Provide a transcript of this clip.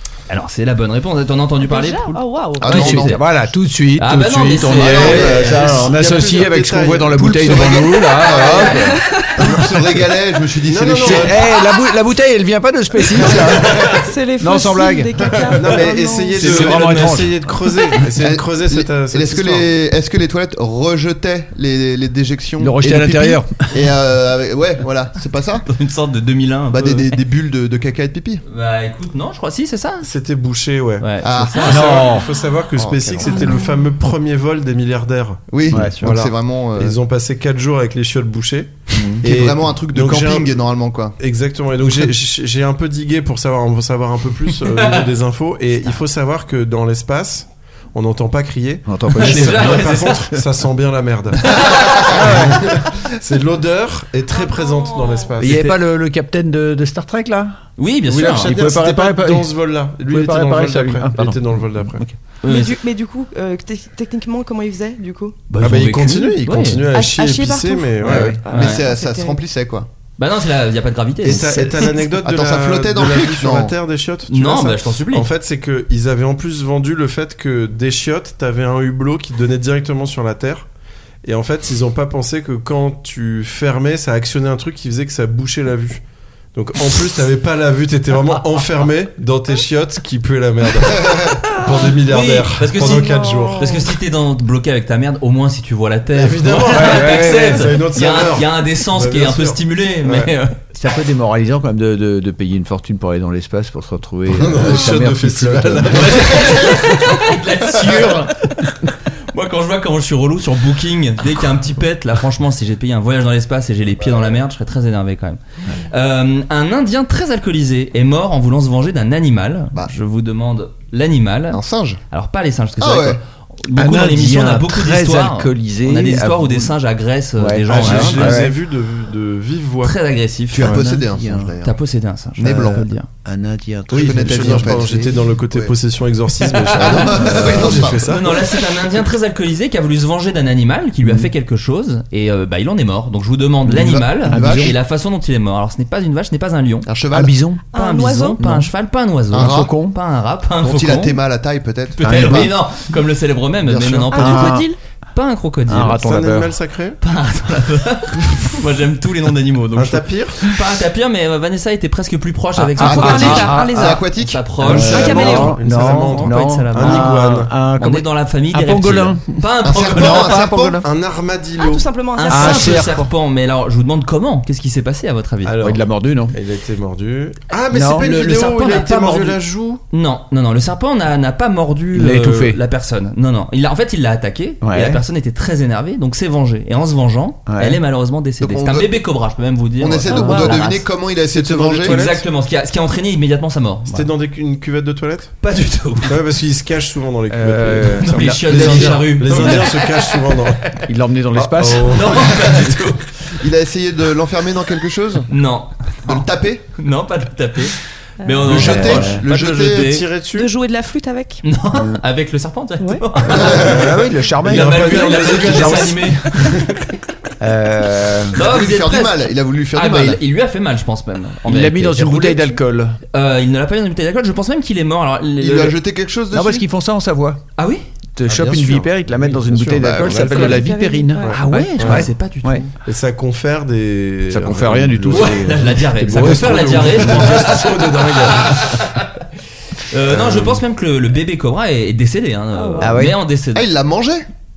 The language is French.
Alors, c'est la bonne réponse. T'en as entendu parler Déjà Poul Oh waouh. Ah Ouais, non, c'est- non. c'est- Voilà, tout de suite, Ah, tout bah de non, mais suite, on c'est- est ouais, euh, ça, ouais, on il y a associe plusieurs avec ce qu'on détails. voit dans la Poulpe bouteille se devant nous, là. hop. Je se régalais, je me suis dit, c'est les C'est- chiottes. eh, la, bou- la bouteille, elle vient pas de Space X, là. C'est les Non, fossiles sans blague. des caca. Non, Oh mais essayez C'est- de, c'est vraiment étrange. essayez de creuser. Essayez de creuser cette, Les- cette Est-ce que, histoire. les, est-ce que les toilettes rejetaient les, les déjections Ils le rejetaient et à le pipi l'intérieur. Et euh, avec- ouais, voilà, c'est pas ça Dans une sorte de 2001. un Bah, peu. des, des- des bulles de, de caca et de pipi. Bah, écoute, non, je crois, si, c'est ça. C'est c'était bouché, ouais. Ah, Il faut non. savoir- Il faut savoir que Oh, SpaceX, quel c'était horreur. le fameux premier vol des milliardaires. Oui, Ouais, sûr. donc c'est vraiment, euh, Ils ont passé 4 jours avec les chiottes bouchées. Qui est vraiment un truc de donc j'ai camping, normalement, quoi. Exactement. Et donc j'ai- j'ai j'ai un peu digué pour savoir, pour savoir un peu plus euh, au niveau des infos. Et il faut savoir que dans l'espace, on n'entend pas crier. On n'entend pas Mais chier. ça- Ouais, mais Par c'est ça. contre, ça sent bien la merde. Ah C'est l'odeur est très présente dans l'espace. Il n'y avait pas le, le capitaine de, de Star Trek là Oui, bien sûr. Il C'était pouvait pas pas réparer dans ce vol-là. Lui, il était dans le vol celui- d'après. Ah, pardon. Il était dans le vol d'après. Ok. Mais du, mais du coup, euh, te- techniquement, comment ils faisaient du coup Bah, Ah bah, ils ils ont vécu. continuaient, ils Ouais. continuaient à chier et partout. pisser, mais ouais, ouais. Mais Ouais. ça, ça C'était- se remplissait, quoi. Bah non, il n'y a pas de gravité. Et donc t'as c'est- et t'as l'anecdote de Attends, la, ça flottait dans de le la truc, vie sur non. la Terre des chiottes tu Non, vois ça bah, je t'en supplie. En fait, c'est que ils avaient en plus vendu le fait que des chiottes, t'avais un hublot qui donnait directement sur la Terre. Et en fait, ils ont pas pensé que quand tu fermais, ça actionnait un truc qui faisait que ça bouchait la vue. Donc en plus, t'avais pas la vue, t'étais vraiment enfermé dans tes chiottes qui puaient la merde. Pour des milliardaires. Oui, parce que pendant si, 4 jours. Parce que si t'es dans, bloqué avec ta merde, au moins si tu vois la terre, Évidemment. tu vois, Ouais, ouais, t'acceptes. ouais, c'est une autre Il y a un- saveur. il y, a un des sens Bah, qui est bien un peu sûr. stimulé, Ouais. mais. euh, C'est un peu démoralisant quand même de, de- de payer une fortune pour aller dans l'espace pour se retrouver euh, Dans des avec sa chiottes mère de qui festival. flotte. de la sciure. Moi, quand je vois quand je suis relou sur Booking, dès qu'il y a un petit pet, là, franchement, si j'ai payé un voyage dans l'espace et j'ai les pieds dans la merde, je serais très énervé quand même. Euh, un Indien très alcoolisé est mort en voulant se venger d'un animal. Bah. Je vous demande l'animal. Un singe. Alors pas les singes, parce que Ah c'est vrai ouais. que Beaucoup Un dans l'émission, on a Indien beaucoup très d'histoires. alcoolisé On a des histoires avoue- où des singes agressent euh, Ouais. des gens. Ah, j'ai- hein. Je les Ouais. ai vus de, de vive voix. Très agressifs. Tu as possédé un Indien. singe, d'ailleurs. T'as possédé un singe. Né Euh, blanc. faut le dire. Un Indien. Oui, connais je- ta vie, non, en fait. pardon, j'étais dans le côté possession exorcisme. et Ah non, j'ai- non, Euh, j'ai non, fait ça. Non, non, là c'est un Indien très alcoolisé qui a voulu se venger d'un animal qui lui a Mhm. fait quelque chose et euh, bah, il en est mort. Donc je vous demande Une l'animal va- une vache et la façon dont il est mort. Alors ce n'est pas une vache, ce n'est pas un lion. Un cheval Un bison Pas un, Un bison, oiseau pas un Non. cheval, pas un oiseau. Un rat Pas un rat, pas un Dont faucon. il a Ah, téma à la taille, peut-être. Peut-être, Un oui, rat. non, comme le célèbre même, Bien mais sûr. non, non, pas Un du tout. crocodile Pas un crocodile. Un raton C'est un laveur. animal sacré Pas un raton laveur. Moi j'aime tous les noms d'animaux. donc Un je- tapir Pas un tapir, mais euh, Vanessa était presque plus proche avec son ah, crocodile. un lézard, un lézard. aquatique. S'approche. Un caméléon. Une salamandre. Non, Pas une non. Ah, salamandre. Un iguane. Un- On comment- est dans la famille Un des reptiles. pangolin. Pas un Un serpent, pangolin. un pas un serpent. pangolin. Un Ah, armadillo. tout simplement un Un serpent. simple serpent. Mais alors, je vous demande comment Qu'est-ce qui s'est passé à votre avis Alors, Ouais, Il l'a mordu, non il a été mordu. Ah, mais Non, c'est pas une le- le vidéo où serpent il a n'a été pas mordu mordu. la joue Non, non, non, le serpent n'a n'a pas mordu Il l'a euh, étouffé. la personne. Non, non, il a, en fait il l'a attaqué Ouais. et la personne était très énervée, donc s'est vengée. Et en se vengeant, Ouais. elle est malheureusement décédée. Donc on C'est un doit- bébé cobra, je peux même vous dire. On essaie de, euh, on doit la deviner race. comment il a essayé de se C'était dans les venger. toilettes Exactement, ce qui, a, ce qui a entraîné immédiatement sa mort. C'était dans des- une cuvette de toilette Pas du tout. Ah ouais, parce qu'ils se cachent souvent dans les cuvettes. Euh, de- Dans les Les chiottes dans la Indiens- rue. les Indiens se cachent souvent dans. Il l'a emmené dans l'espace Oh. Non, pas du tout. Il a essayé de l'enfermer dans quelque chose Non, De le taper non, pas de le taper. Mais on Le en jeter s'approche. Le Pas de jeter, Tirer dessus De jouer de la flûte avec Non, avec le serpent directement. bah Ah oui, le charmé. Il a mal vu, il a mal le vu un dessin animé. Euh, Il a Non, voulu vous lui êtes faire du presque. mal. Il a voulu lui faire Ah du bah, il, mal. il lui a fait mal, je pense même. en Il l'a mis vérité. dans une bouteille d'alcool. Euh, il ne l'a pas mis dans une bouteille d'alcool. Je pense même qu'il est mort. Alors, le- Il le- lui a jeté quelque chose dessus. Non, parce qu'ils font ça en Savoie. Ah oui Te chopent bien une sûr. vipère, ils te la mettent dans Oui, une bien bouteille sûr. d'alcool, Bah, ça s'appelle de la vipérine. Ah ouais, je Ouais. connaissais pas du tout. Ouais. Et ça confère des. Ça confère rien du tout. Ouais, la, la diarrhée. Ça peut faire la diarrhée. je pense. de dingue. Euh, non, je pense même que le, le bébé cobra est, est décédé. Hein, euh, Ah ouais. Mais en décédé. Ah, il l'a mangé